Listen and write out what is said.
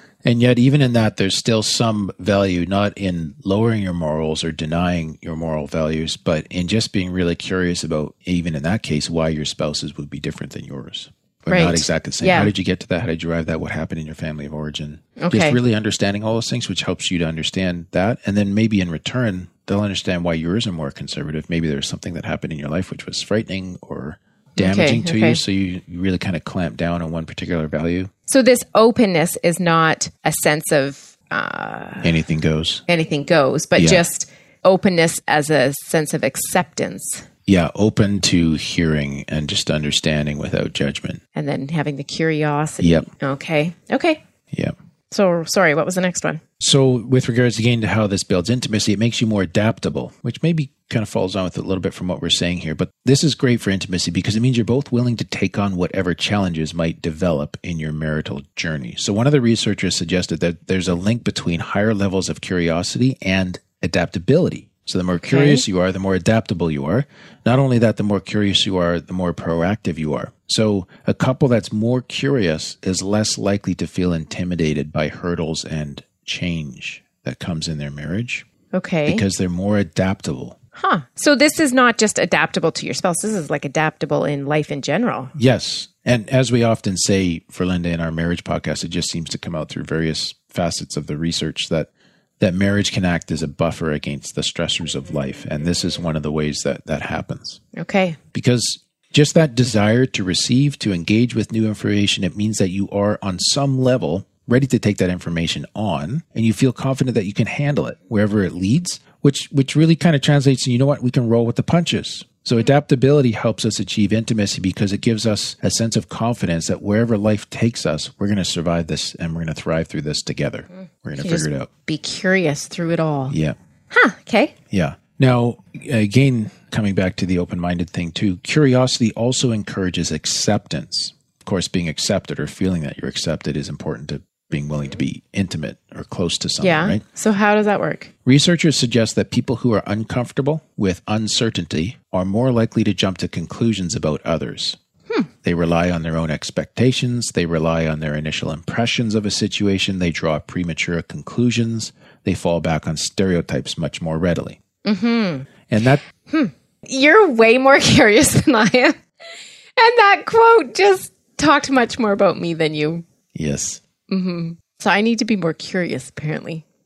And yet even in that there's still some value not in lowering your morals or denying your moral values, but in just being really curious about even in that case why your spouses would be different than yours. Or Right. not exactly the same. Yeah. How did you get to that? How did you arrive at that? What happened in your family of origin? Okay. Just really understanding all those things, which helps you to understand that. And then maybe in return, they'll understand why yours are more conservative. Maybe there's something that happened in your life which was frightening or damaging to okay. you. So you, you really kind of clamp down on one particular value. So, this openness is not a sense of Anything goes. anything goes, but Yeah. just openness as a sense of acceptance Yeah. Open to hearing and just understanding without judgment. and then having the curiosity. Yep. Okay. Okay. Yeah. So, sorry, what was the next one? So, with regards again to how this builds intimacy, it makes you more adaptable, which maybe kind of falls on with a little bit from what we're saying here. But this is great for intimacy because it means you're both willing to take on whatever challenges might develop in your marital journey. So, one of the researchers suggested that there's a link between higher levels of curiosity and adaptability. So, the more curious you are, the more adaptable you are. Not only that, the more curious you are, the more proactive you are. So, a couple that's more curious is less likely to feel intimidated by hurdles and change that comes in their marriage Okay. because they're more adaptable. huh. So, this is not just adaptable to your spouse. This is like adaptable in life in general. Yes. And as we often say for Linda in our marriage podcast, it just seems to come out through various facets of the research that that marriage can act as a buffer against the stressors of life. And this is one of the ways that that happens. Okay. because just that desire to receive, to engage with new information, it means that you are on some level ready to take that information on and you feel confident that you can handle it wherever it leads, which which really kind of translates to you know what, we can roll with the punches. So adaptability helps us achieve intimacy because it gives us a sense of confidence that wherever life takes us, we're going to survive this and we're going to thrive through this together. We're going to Just figure it out. Be curious through it all. Yeah. Huh. Okay. Yeah. Now, again, coming back to the open minded thing too, curiosity also encourages acceptance. Of course, being accepted or feeling that you're accepted is important to being willing to be intimate or close to someone, Yeah. right? So, how does that work? Researchers suggest that people who are uncomfortable with uncertainty are more likely to jump to conclusions about others. They rely on their own expectations, they rely on their initial impressions of a situation, they draw premature conclusions, they fall back on stereotypes much more readily. Mm-hmm. And that You're way more curious than I am. And that quote just talked much more about me than you. Yes. So, I need to be more curious, apparently.